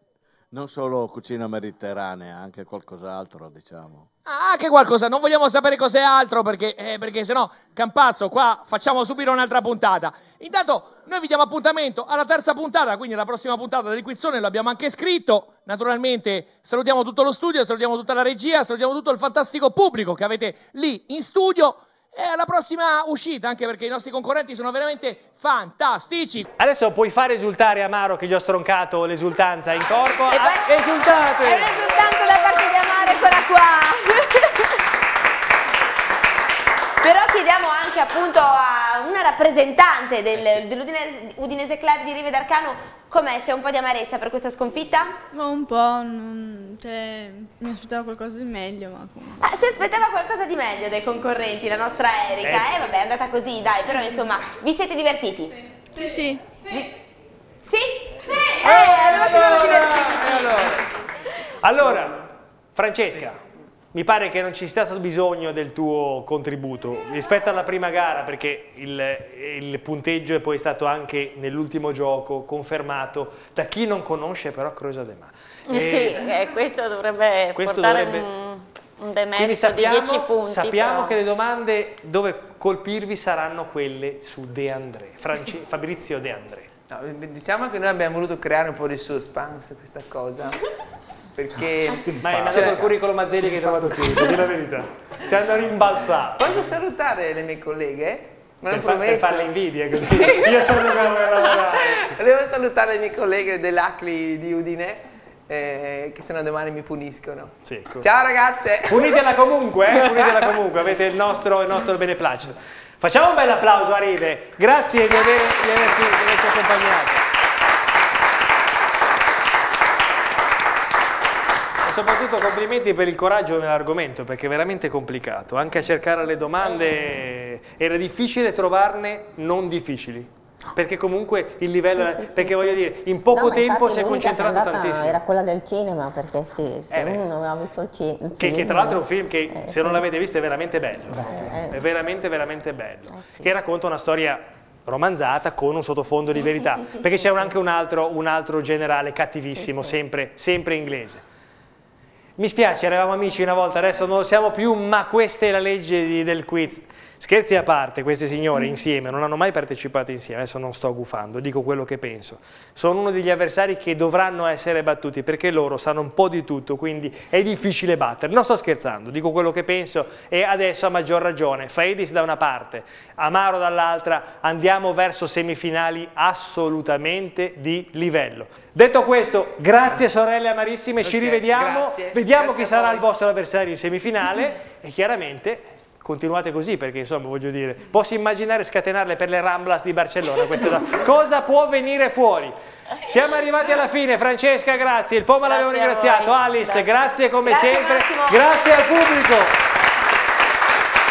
Non solo cucina mediterranea, anche qualcos'altro, diciamo. Ah, che qualcosa, non vogliamo sapere cos'è altro perché, eh, perché sennò, Campazzo, qua facciamo subire un'altra puntata. Intanto, noi vi diamo appuntamento alla terza puntata, quindi la prossima puntata del Quizzone l'abbiamo anche scritto. Naturalmente salutiamo tutto lo studio, salutiamo tutta la regia, salutiamo tutto il fantastico pubblico che avete lì in studio. E alla prossima uscita, anche perché i nostri concorrenti sono veramente fantastici. Adesso puoi fare esultare Amaro che gli ho stroncato l'esultanza in corpo. E Ah, esultate! È un risultato da parte di Amaro, eccola qua. Però chiediamo anche appunto a una rappresentante Eh del- dell'Udinese Udinese Club di Rive d'Arcano com'è, c'è un po' di amarezza per questa sconfitta? Ma un po', non- cioè, mi aspettavo qualcosa di meglio, ma comunque. Ah, si aspettava qualcosa di meglio dai concorrenti, la nostra Erika. Eh. Eh vabbè, è andata così, dai, però insomma, vi siete divertiti? Sì, sì. Vi- Sì? Sì! Eh, allora divertiti. Allora, Francesca, mi pare che non ci sia stato bisogno del tuo contributo rispetto alla prima gara, perché il, il punteggio è poi stato anche nell'ultimo gioco confermato da chi non conosce però Crosa De Ma. Eh sì, eh, questo dovrebbe questo portare dovrebbe- un, un demerito sappiamo, di 10 punti. sappiamo però. che le domande dove colpirvi saranno quelle su De André, France- Fabrizio De André. No, diciamo che noi abbiamo voluto creare un po' di suspense questa cosa. Perché... Ma hai mandato cioè, il curriculum Mazzelli che hai trovato qui, di la verità. Ti hanno rimbalzato. Posso salutare le mie colleghe? Me Per, l'hanno fa- per promesso. farle invidia così. Io sono quello che lavorare. Volevo salutare le mie colleghe dell'ACLI di Udine, eh, che sennò domani mi puniscono. Sì, ecco. Ciao ragazze! Punitela comunque, eh? Punitela comunque, avete il nostro, il nostro beneplacito. Facciamo un bel applauso a Rive, grazie di, aver, di averci, di averci accompagnato. Soprattutto complimenti per il coraggio nell'argomento, perché è veramente complicato. Anche a cercare le domande era difficile trovarne non difficili. Perché comunque il livello, Sì, sì, sì, perché voglio dire, in poco No, tempo si è che concentrato andata tantissimo. Era quella del cinema, perché sì, se Eh uno non aveva visto il, il Che, film... che tra l'altro è un film che eh, se non sì. l'avete visto è veramente bello, eh. è veramente veramente bello, che racconta una storia romanzata con un sottofondo di verità, sì, sì, perché sì, c'è sì. anche un altro, un altro generale cattivissimo, Sempre, sempre inglese. Mi spiace, eravamo amici una volta, adesso non lo siamo più, ma questa è la legge di- del quiz. Scherzi a parte, queste signore insieme non hanno mai partecipato insieme, adesso non sto gufando, dico quello che penso. Sono uno degli avversari che dovranno essere battuti perché loro sanno un po' di tutto, quindi è difficile battere. Non sto scherzando, dico quello che penso e adesso a maggior ragione. Faedis da una parte, Amaro dall'altra, andiamo verso semifinali assolutamente di livello. Detto questo, grazie sorelle amarissime, ci Ok, rivediamo, grazie. vediamo Grazie chi sarà il vostro avversario in semifinale e chiaramente continuate così perché insomma voglio dire, posso immaginare scatenarle per le Ramblas di Barcellona queste do- cosa può venire fuori? Siamo arrivati alla fine, Francesca grazie, il Poma l'avevo Grazie ringraziato. Alice grazie, come Grazie, sempre, Massimo. grazie al pubblico.